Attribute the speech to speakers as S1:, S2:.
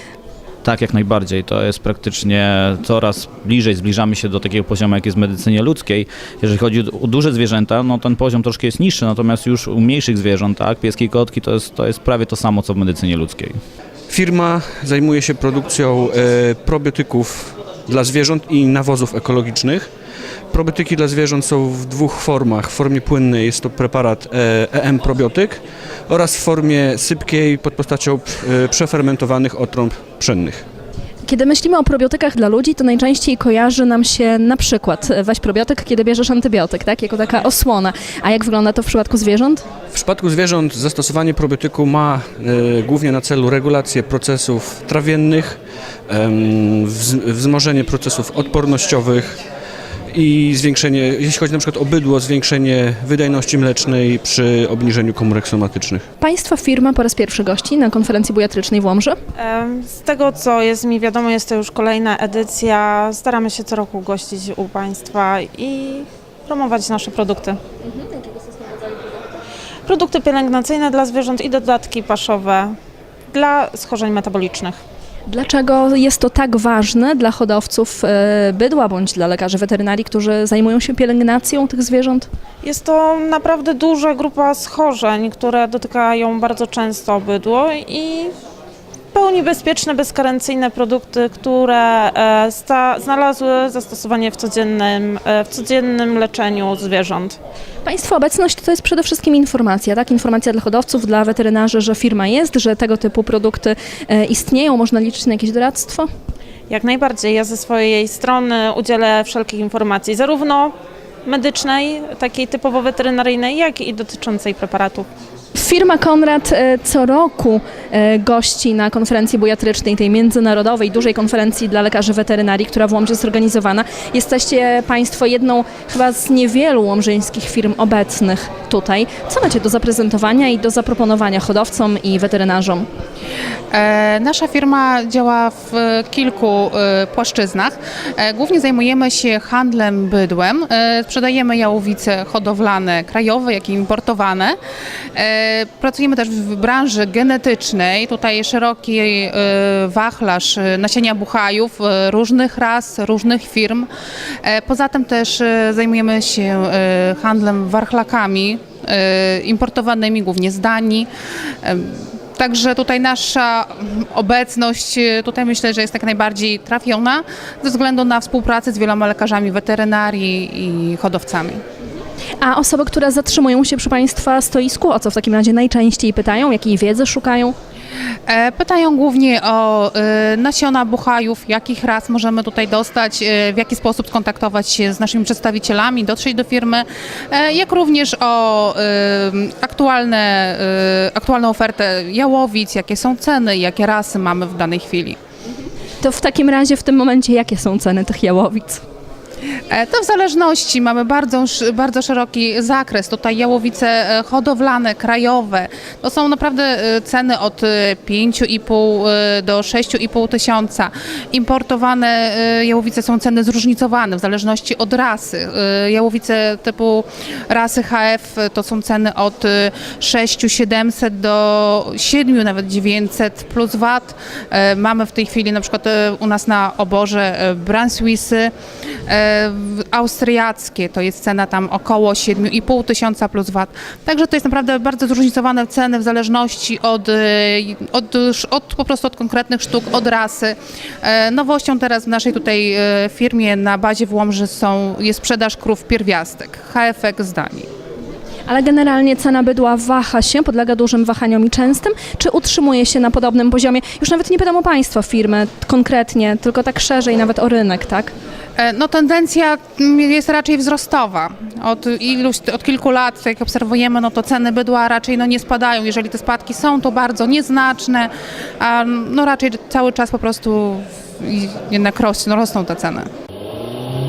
S1: Tak, jak najbardziej. To jest praktycznie coraz bliżej, zbliżamy się do takiego poziomu, jak jest w medycynie ludzkiej. Jeżeli chodzi o duże zwierzęta, no ten poziom troszkę jest niższy, natomiast już u mniejszych zwierząt, tak, pieski i kotki, to jest, to jest prawie to samo, co w medycynie ludzkiej.
S2: Firma zajmuje się produkcją e, probiotyków dla zwierząt i nawozów ekologicznych. Probiotyki dla zwierząt są w dwóch formach. W formie płynnej jest to preparat e, EM probiotyk oraz w formie sypkiej pod postacią e, przefermentowanych otrąb pszennych.
S3: Kiedy myślimy o probiotykach dla ludzi, to najczęściej kojarzy nam się na przykład e, weź probiotyk, kiedy bierzesz antybiotyk, tak? Jako taka osłona. A jak wygląda to w przypadku zwierząt?
S2: W przypadku zwierząt zastosowanie probiotyku ma e, głównie na celu regulację procesów trawiennych, wz, wzmożenie procesów odpornościowych i zwiększenie, jeśli chodzi na przykład o bydło, zwiększenie wydajności mlecznej przy obniżeniu komórek somatycznych.
S3: Państwa firma po raz pierwszy gości na konferencji bujatrycznej w Łomży.
S4: Z tego co jest mi wiadomo, jest to już kolejna edycja. Staramy się co roku gościć u Państwa i promować nasze produkty. Produkty pielęgnacyjne dla zwierząt i dodatki paszowe dla schorzeń metabolicznych.
S3: Dlaczego jest to tak ważne dla hodowców e, bydła bądź dla lekarzy weterynarii, którzy zajmują się pielęgnacją tych zwierząt?
S4: Jest to naprawdę duża grupa schorzeń, które dotykają bardzo często bydło i pełni bezpieczne, bezkarencyjne produkty, które e, sta, znalazły zastosowanie w codziennym, e, w codziennym leczeniu zwierząt.
S3: Państwa obecność to jest przede wszystkim informacja, tak? Informacja dla hodowców, dla weterynarzy, że firma jest, że tego typu produkty e, istnieją, można liczyć na jakieś doradztwo.
S4: Jak najbardziej. Ja ze swojej strony udzielę wszelkich informacji, zarówno medycznej, takiej typowo weterynaryjnej, jak i dotyczącej preparatów.
S3: Firma Konrad e, co roku e, gości na konferencji bujatrycznej, tej międzynarodowej, dużej konferencji dla lekarzy weterynarii, która w Łomży jest zorganizowana. Jesteście Państwo jedną chyba z niewielu łomżyńskich firm obecnych tutaj. Co macie do zaprezentowania i do zaproponowania hodowcom i weterynarzom?
S5: E, Nasza firma działa w kilku e, płaszczyznach. E, Głównie zajmujemy się handlem bydłem. Sprzedajemy jałowice hodowlane krajowe, jak i importowane. Pracujemy też w branży genetycznej. Tutaj szeroki wachlarz nasienia buchajów różnych ras, różnych firm. Poza tym też zajmujemy się handlem warchlakami importowanymi głównie z Danii. Także tutaj nasza obecność, e, tutaj myślę, że jest jak najbardziej trafiona ze względu na współpracę z wieloma lekarzami weterynarii i hodowcami.
S3: A osoby, które zatrzymują się przy Państwa stoisku, o co w takim razie najczęściej pytają? Jakiej wiedzy szukają?
S5: E, Pytają głównie o e, nasiona buchajów, jakich ras możemy tutaj dostać, e, w jaki sposób skontaktować się z naszymi przedstawicielami, dotrzeć do firmy, jak również o aktualne, aktualną ofertę jałowic, jakie są ceny, jakie rasy mamy w danej chwili.
S3: To w takim razie w tym momencie jakie są ceny tych jałowic?
S5: E, To w zależności mamy bardzo, bardzo szeroki zakres. Tutaj jałowice e, hodowlane, krajowe. To są naprawdę e, ceny od e, 5,5 e, do 6,5 tysiąca. Importowane jałowice są ceny zróżnicowane w zależności od rasy. Jałowice typu rasy HF to są ceny od e, 6-700 do 7, nawet 900 plus VAT. Mamy w tej chwili na przykład u nas na oborze e, Brunswisy e, w- austriackie, to jest cena tam około 7,5 tysiąca plus VAT. Także to jest naprawdę bardzo zróżnicowane ceny w zależności od, e, od, od po prostu od konkretnych sztuk, od rasy. E, Nowością teraz w naszej tutaj e, firmie na bazie w Łomży są, jest sprzedaż krów pierwiastek, HFX z Danii.
S3: Ale generalnie cena bydła waha się, podlega dużym wahaniom i częstym, czy utrzymuje się na podobnym poziomie? Już nawet nie pytam o Państwa firmę konkretnie, tylko tak szerzej, nawet o rynek, tak?
S5: E, No tendencja jest raczej wzrostowa. Od, iluś, od kilku lat, tak jak obserwujemy, no to ceny bydła raczej no nie spadają. Jeżeli te spadki są, to bardzo nieznaczne, a no raczej cały czas po prostu jednak rosną, no rosną te ceny.